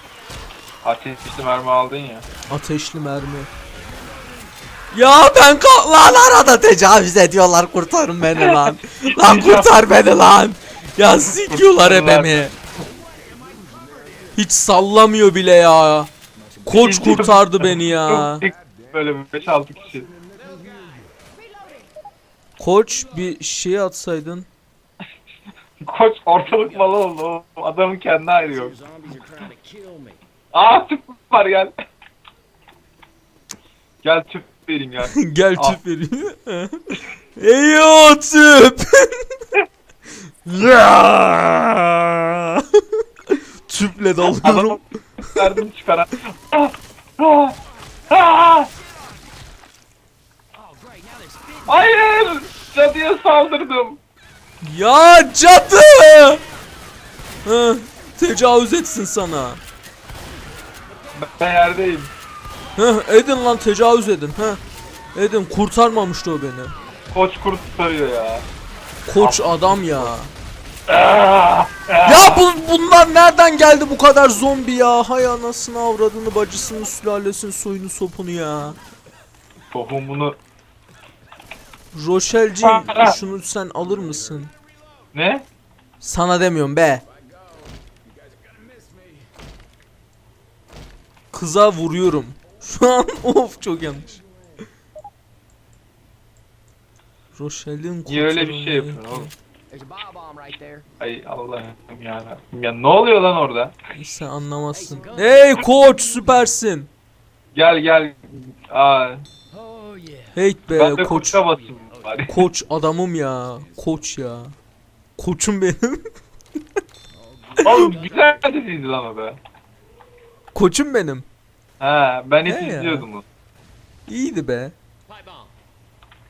ateşli mermi aldın ya. Ateşli mermi. Ya ben ka- lan arada tecavüz ediyorlar kurtarın beni lan. lan kurtar beni lan. Ya sikiyorlar ebemi. Hiç sallamıyor bile ya. Koç kurtardı beni ya. Böyle 5-6 kişi. Koç bir şey atsaydın. Koç ortalık malı oldu. Adamın kendi ayrı yok. Aa tüp var gel. Gel tüp vereyim ya. Gel tüp vereyim. Eyo tüp. Ya! Tüple dalıyorum. Adam derdini çıkaran. Ah, ah, ah! Oh. Hayır! Cadıya saldırdım. Ya cadı! Hı, tecavüz etsin sana. Ben yerdeyim. Hı, edin lan tecavüz edin. Hı. Edin kurtarmamıştı o beni. Koç kurtarıyor ya. Koç adam ya. Ya bu bunlar nereden geldi bu kadar zombi ya? Hay anasını avradını bacısını sülalesini soyunu sopunu ya. Tohumunu... Rochel'cim şunu sen alır mısın? Ne? Sana demiyorum be. Kıza vuruyorum. Şu an of çok yanlış. Rochel'in Niye öyle bir şey yapıyorsun oğlum? There's a bob bomb right there. Ay Allah'ım ya. Ya ne oluyor lan orada? Sen anlamazsın. Hey koç süpersin. Gel gel. Aa, Oh. Hey be ben de koç. koça basayım bari. Koç adamım ya. Koç ya. Koçum benim. Oğlum güzel diziydi lan o be. Koçum benim. Ha ben hiç ya. izliyordum onu. İyiydi be.